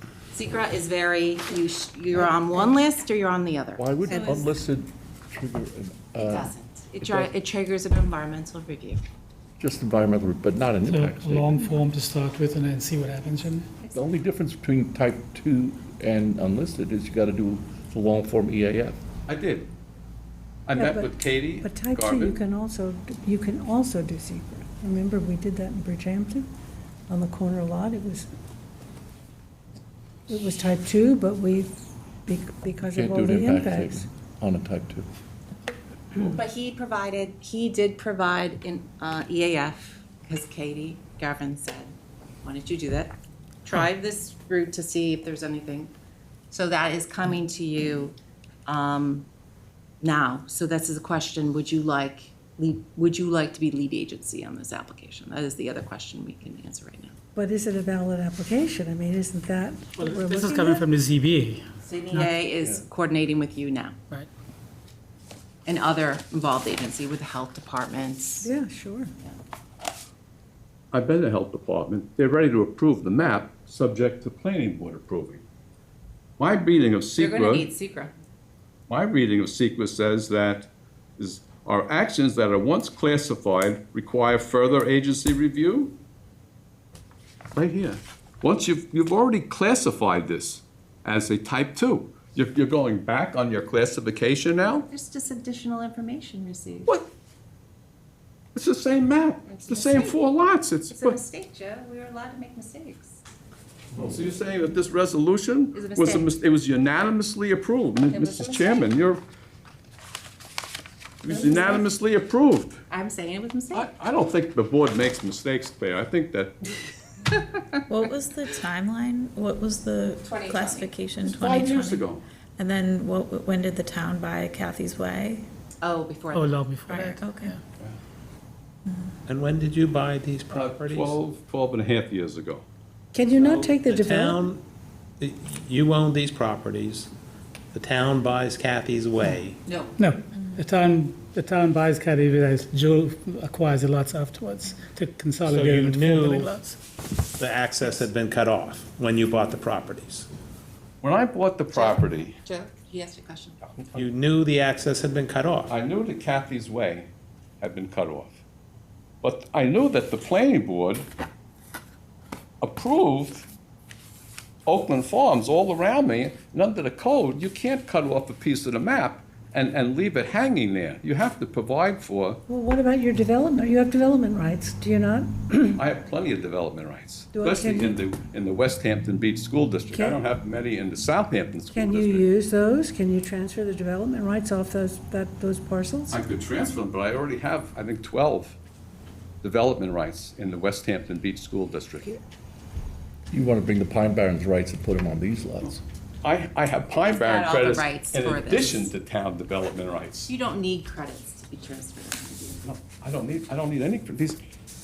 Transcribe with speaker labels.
Speaker 1: Secra is very, you, sh- you're on one list or you're on the other.
Speaker 2: Why would unlisted trigger, an,
Speaker 1: It
Speaker 2: uh,
Speaker 1: doesn't. It dri- it triggers an environmental review.
Speaker 2: just environmental, but not an
Speaker 3: So
Speaker 2: impact statement?
Speaker 3: long form to start with and then see what happens. And
Speaker 2: The only difference between type two and unlisted is you gotta do the E long form EAF.
Speaker 4: I did. I
Speaker 5: Yeah,
Speaker 4: met
Speaker 5: but-
Speaker 4: with Katie
Speaker 5: But type two, you
Speaker 4: Garvin.
Speaker 5: can also, you can also do secret. Remember, we did that in Bridgehampton, on the corner lot, it was, it was type two, but we, be- because of
Speaker 2: Can't
Speaker 5: all
Speaker 2: do an
Speaker 5: the
Speaker 2: impact statement
Speaker 5: impacts.
Speaker 2: on a type two.
Speaker 1: But he provided, he did provide an uh, EAF, because Katie Gavin said, why don't you do that? Try this route to see if there's anything. So that is coming to you um, now. So this is a question, would you like, lead- would you like to be lead agency on this application? That is the other question we can answer right now.
Speaker 5: But is it a valid application? I mean, isn't that
Speaker 3: Well,
Speaker 5: what we're
Speaker 3: this is
Speaker 5: looking
Speaker 3: coming
Speaker 5: at?
Speaker 3: from the ZBA,
Speaker 1: CBA is coordinating with you now
Speaker 3: right?
Speaker 1: and other involved agency with the health departments.
Speaker 5: Yeah, sure.
Speaker 4: I've been to Health Department. They're ready to approve the map, subject to planning board approving. My reading of
Speaker 1: You're going to need
Speaker 4: secret,
Speaker 1: Secra.
Speaker 4: my reading of secret says that is, are actions that are once classified require further agency review? Right here. Once you've, you've already classified this as a type two. You're, you're going back on your classification now?
Speaker 1: There's just additional information received.
Speaker 4: What? It's the same map. It's the same four lots. It's,
Speaker 1: It's a
Speaker 4: what?
Speaker 1: mistake, Joe. We were allowed to make mistakes.
Speaker 4: So you're saying that this resolution
Speaker 1: It's a
Speaker 4: was, a
Speaker 1: mistake.
Speaker 4: mis- it was unanimously approved, M-
Speaker 1: It was a
Speaker 4: Mrs. Chairman, you're, it was unanimously approved.
Speaker 1: I'm saying it was a mistake.
Speaker 4: I, I don't think the board makes mistakes, Claire, I think that,
Speaker 6: What was the timeline? What was the
Speaker 1: 2020.
Speaker 6: classification?
Speaker 4: five years
Speaker 6: 2020?
Speaker 4: ago. uh,
Speaker 6: And then what, when did the town buy Kathy's Way?
Speaker 1: Oh, before.
Speaker 3: Oh, long before
Speaker 6: Prior-
Speaker 3: that.
Speaker 6: Okay.
Speaker 7: And when did you buy these
Speaker 4: uh,
Speaker 7: properties?
Speaker 4: twelve, twelve and a half years ago.
Speaker 5: Can you not take the
Speaker 7: The
Speaker 5: develop?
Speaker 7: town, y- you own these properties, the town buys Kathy's Way.
Speaker 1: No.
Speaker 3: No, the town, the town buys Caddy Villas, Joe acquires the lots afterwards to
Speaker 7: So
Speaker 3: consolidate
Speaker 7: you
Speaker 3: them into four
Speaker 7: knew-
Speaker 3: building lots.
Speaker 7: The access had been cut off when you bought the properties.
Speaker 4: When I bought the property,
Speaker 1: Joe, he asked a question.
Speaker 7: You knew the access had been cut off.
Speaker 4: I knew that Kathy's Way had been cut off. But I knew that the planning board approved Oakland Farms all around me, and under the code, you can't cut off a piece of the map and, and leave it hanging there. You have to provide for,
Speaker 5: Well, what about your development? You have development rights, do you not?
Speaker 4: I have plenty of development rights,
Speaker 5: Do I-
Speaker 4: especially in the, in the West Hampton Beach School District. I
Speaker 5: Can-
Speaker 4: don't have many in the Southampton School
Speaker 5: Can you
Speaker 4: District.
Speaker 5: use those? Can you transfer the development rights off those, that, those parcels?
Speaker 4: I could transfer them, but I already have, I think, 12 development rights in the West Hampton Beach School District.
Speaker 2: You wanna bring the Pine Barrens rights and put them on these lots.
Speaker 4: I, I have Pine
Speaker 1: It's
Speaker 4: Barren
Speaker 1: got all the
Speaker 4: credits
Speaker 1: rights
Speaker 4: in
Speaker 1: for this.
Speaker 4: addition to town development rights.
Speaker 1: You don't need credits to be transferred.
Speaker 4: No, I don't need, I don't need any, cr- these,